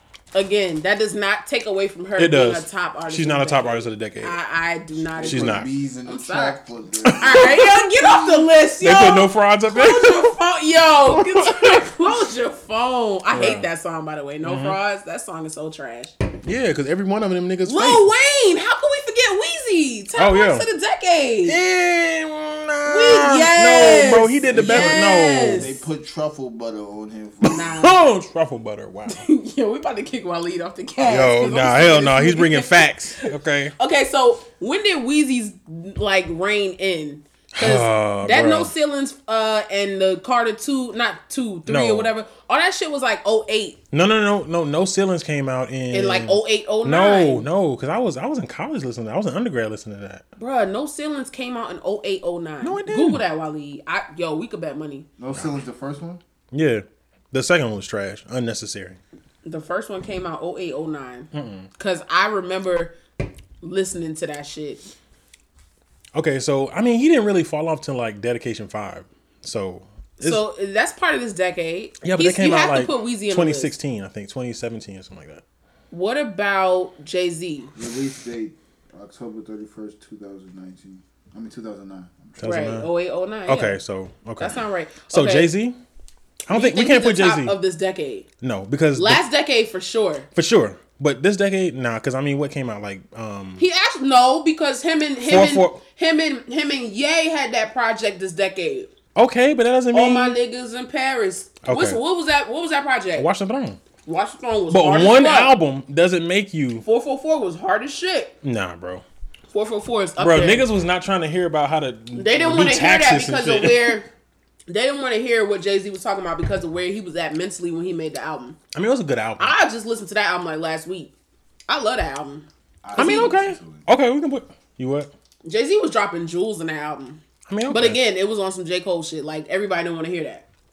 Again, that does not take away from her It being does. a top artist. She's of not the a top decade. artist of the decade. I, I do not. She's agree. not. Bees in the I'm trap for All this. right, yo, get off the list, yo. they put no frauds up there. Close your phone, yo. get- Close your phone. I hate that song, by the way. No Mm-hmm. frauds. That song is so trash. yeah, because every one of them niggas. fake. Lil Wayne. How can we forget Wheezy? Top Oh, yeah. artist of the decade. Yeah, nah. yes. No, bro, he did the best. Yes. They put truffle butter on him. For No. Nah. Oh, truffle butter. Wow. yo, we about to kick Waleed off the cast. Yo, 'cause I'm nah, sick of hell this no. He's nigga. bringing facts. Okay. Okay, so when did Wheezy's like reign in? 'Cause Ah, that bruh. no ceilings uh and the Carter two, not two, three No. or whatever. All that shit was like 08 No, no, no, no. No ceilings came out in and like 08, 09. No, no, because I was I was in college listening. to that. I was an undergrad listening to that. Bruh, no ceilings came out in 08, 09. No, it didn't. Google that, Waleed. I yo, we could bet money. no ceilings, the first one. Yeah, the second one was trash, unnecessary. The first one came out 08, 09. Cause I remember listening to that shit. Okay, so I mean, he didn't really fall off till like Dedication Five. So it's- so that's part of this decade. yeah, but He's- that came you out have like to put Wheezy in the list. 2016, I think 2017 or something like that. What about Jay Z? Release date October thirty first, two thousand nineteen. I mean two thousand nine. Right, Oh, 2009. 08, 09. Okay, yeah. so okay, That's not right. So Okay. Jay Z, I don't think, Think we can't put he's the Jay top Z. of this decade. no, because the- Last decade for sure. for sure. But this decade, nah, because I mean, what came out like um He actually no because him and him Four, four- and him and him and Ye had that project this decade. okay, but that doesn't All mean Oh my niggas in Paris. What's, Okay. what was that? What was that project? Watch, Watch the Throne. the Throne was But hard one as fuck. album doesn't make you 444 was hard as shit. nah, bro. 444 is up Bro, there. niggas was not trying to hear about how to they didn't want to hear that because of where they didn't want to hear what Jay Z was talking about because of where he was at mentally when he made the album. I mean, it was a good album. I, I just listened to that album like last week. I love that album. mean, okay, okay, we can put you what? Jay Z was dropping jewels in that album. I mean, okay. But again, it was on some J. Cole shit. Like everybody didn't want to hear that.